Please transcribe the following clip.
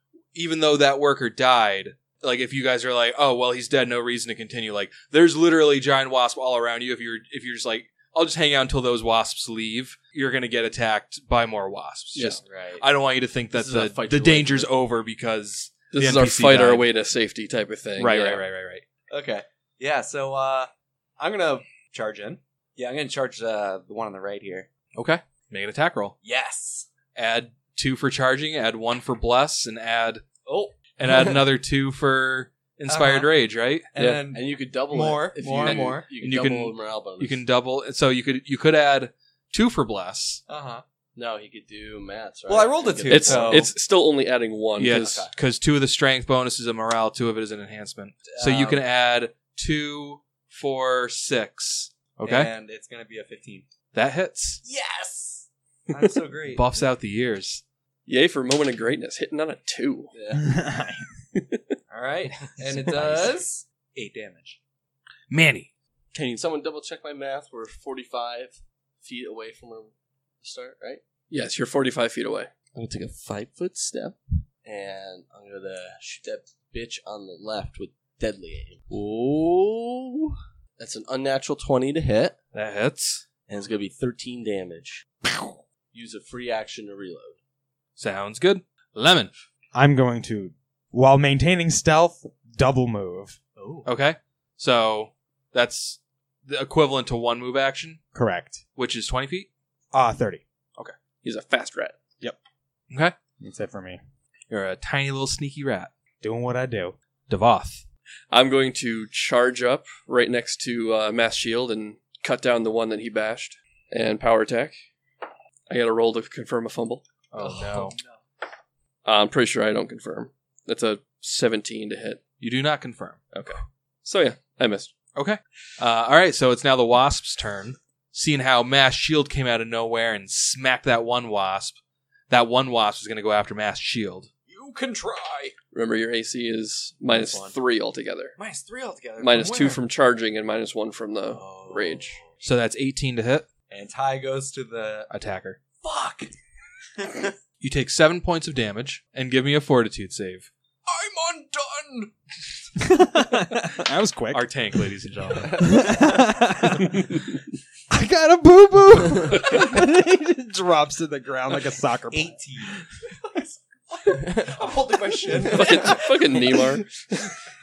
even though that worker died, like if you guys are like, oh well, he's dead, no reason to continue. Like there's literally giant wasp all around you. If you're if you're just like, I'll just hang out until those wasps leave. You're gonna get attacked by more wasps. Yeah. Just Right. I don't want you to think that This is a the fight the your way danger's through. over because This The is our NPC fight our died. way to safety type of thing. right, yeah. right, right, right, right. Okay. Yeah, so uh I'm gonna charge in. Yeah, I'm gonna charge uh, the one on the right here. Okay. Make an attack roll. Yes. Add two for charging, add one for bless, and add Oh, and add another two for inspired Uh-huh. rage, right? and Yeah. then And you could double More, it if more, you, more. You can And you double can- the morale bonus. You can double so you could you could add two for bless. uh huh. No, he could do maths. Right? Well, I rolled a He two, could- It's so- it's still only adding one. Yeah, 'cause- because two of the strength bonus is a morale, two of it is an enhancement. So you can add two, four, six. Okay, And it's gonna be a fifteen. that hits. Yes. That's so great. Buffs out the years. Yay for a moment of greatness, hitting on a two. All right. And it does eight damage. Manny, Can someone double check my math? We're 45 feet away from where we start, right? Yes, you're 45 feet away. I'm gonna take a five foot step, and I'm gonna shoot that bitch on the left with deadly aim. Ooh, that's an unnatural twenty to hit, that hits. and it's gonna be thirteen damage. Use a free action to reload. Sounds good. Lemon. I'm going to, while maintaining stealth, double move. Oh. Okay, so that's the equivalent to one move action, Correct. which is twenty feet. Ah, thirty. He's a fast rat. Okay. That's it for me. You're a tiny little sneaky rat. Doing what I do. Devoth. I'm going to charge up right next to uh, Mass Shield and cut down the one that he bashed and power attack. I got to roll to confirm a fumble. Oh, no. Uh, I'm pretty sure I don't confirm. That's a 17 to hit. You do not confirm. So yeah, I missed. Okay. Uh, all right, so it's now the wasp's turn. Seeing how Mass Shield came out of nowhere and smacked that one wasp, that one wasp is going to go after Mass Shield. You can try. Remember, your AC is minus Minus one. three altogether. Minus three altogether. Minus two where? from charging and minus one from the Oh. rage. So that's 18 to hit. And tie goes to the Attacker. fuck. I'm You take seven points of damage and give me a fortitude save. undone. That was quick. Our tank, ladies and gentlemen. I got a boo boo. he just drops to the ground like a soccer ball. 18. I'm holding my shin. fucking, fucking Neymar.